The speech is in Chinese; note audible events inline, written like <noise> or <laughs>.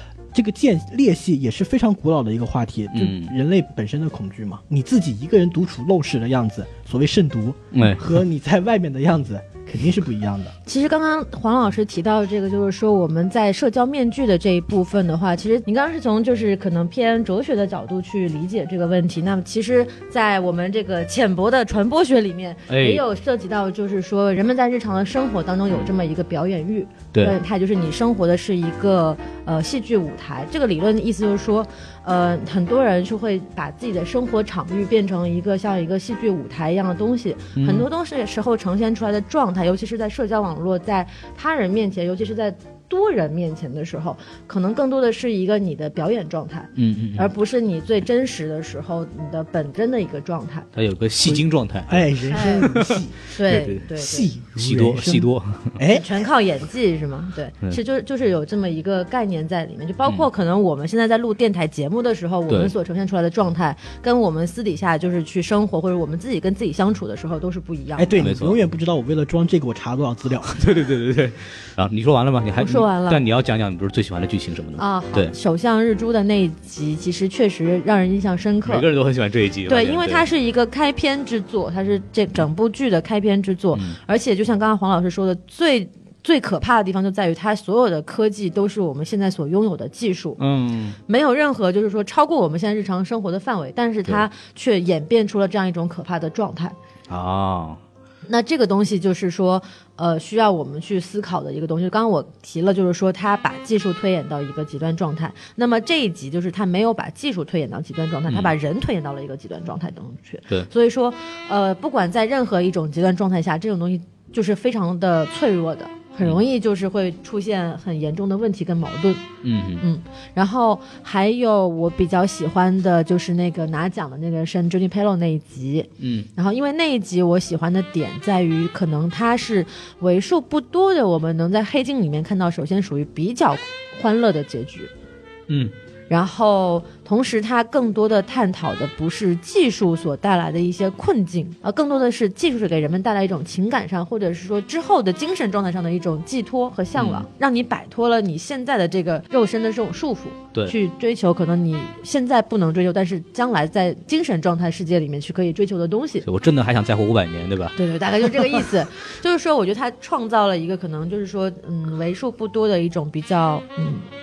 这个间裂隙也是非常古老的一个话题，就嗯人类本身的恐惧嘛。你自己一个人独处陋室的样子，所谓慎独，哎和你在外面的样子肯定是不一样 <laughs> 的。其实刚刚黄老师提到这个，就是说我们在社交面具的这一部分的话，其实你刚刚是从就是可能偏哲学的角度去理解这个问题。那么其实，在我们这个浅薄的传播学里面，哎也有涉及到，就是说人们在日常的生活当中有这么一个表演欲，对嗯它就是你生活的是一个呃戏剧舞台。这个理论的意思就是说，呃，很多人是会把自己的生活场域变成一个像一个戏剧舞台一样的东西，嗯很多东西时候呈现出来的状态，尤其是在社交网络，在他人面前，尤其是在多人面前的时候，可能更多的是一个你的表演状态，嗯嗯，而不是你最真实的时候你的本真的一个状态。它有个戏精状态，哎，人生如戏，对对 <laughs> 对对，戏如戏多人生戏， <laughs> 多，哎，全靠演技是吗？对，嗯嗯是就就是有这么一个概念在里面，就包括可能我们现在在录电台节目的时候，我对们所呈现出来的状态，跟我们私底下就是去生活或者我们自己跟自己相处的时候都是不一样的。哎，对你没错永远不知道我为了装这个我查了多少资料。对对对对对。啊，你说完了吗？你还我说完了但你要讲讲你不是最喜欢的剧情什么的吗？啊，好对首相日珠的那一集其实确实让人印象深刻每。个人都很喜欢这一集，对，发现因为它是一个开篇之作，它是这整部剧的开篇之作，而且就像刚刚黄老师说的，最最可怕的地方就在于它所有的科技都是我们现在所拥有的技术，嗯，没有任何就是说超过我们现在日常生活的范围，但是它却演变出了这样一种可怕的状态。啊，那这个东西就是说，呃，需要我们去思考的一个东西。刚刚我提了，就是说他把技术推演到一个极端状态。那么这一集就是他没有把技术推演到极端状态，他把人推演到了一个极端状态当中去。对所以说，呃，不管在任何一种极端状态下，这种东西就是非常的脆弱的，很容易就是会出现很严重的问题跟矛盾。嗯嗯然后还有我比较喜欢的就是那个拿奖的那个是 Judy p e l o 那一集。嗯然后因为那一集我喜欢的点在于，可能它是为数不多的我们能在黑镜里面看到，首先属于比较欢乐的结局。嗯，然后，同时它更多的探讨的不是技术所带来的一些困境，而更多的是技术是给人们带来一种情感上，或者是说之后的精神状态上的一种寄托和向往，让你摆脱了你现在的这个肉身的这种束缚，对去追求可能你现在不能追求，但是将来在精神状态世界里面去可以追求的东西。我真的还想再活五百年，对吧？对对，大概就这个意思。就是说，我觉得他创造了一个可能，就是说，嗯，为数不多的一种比较，嗯，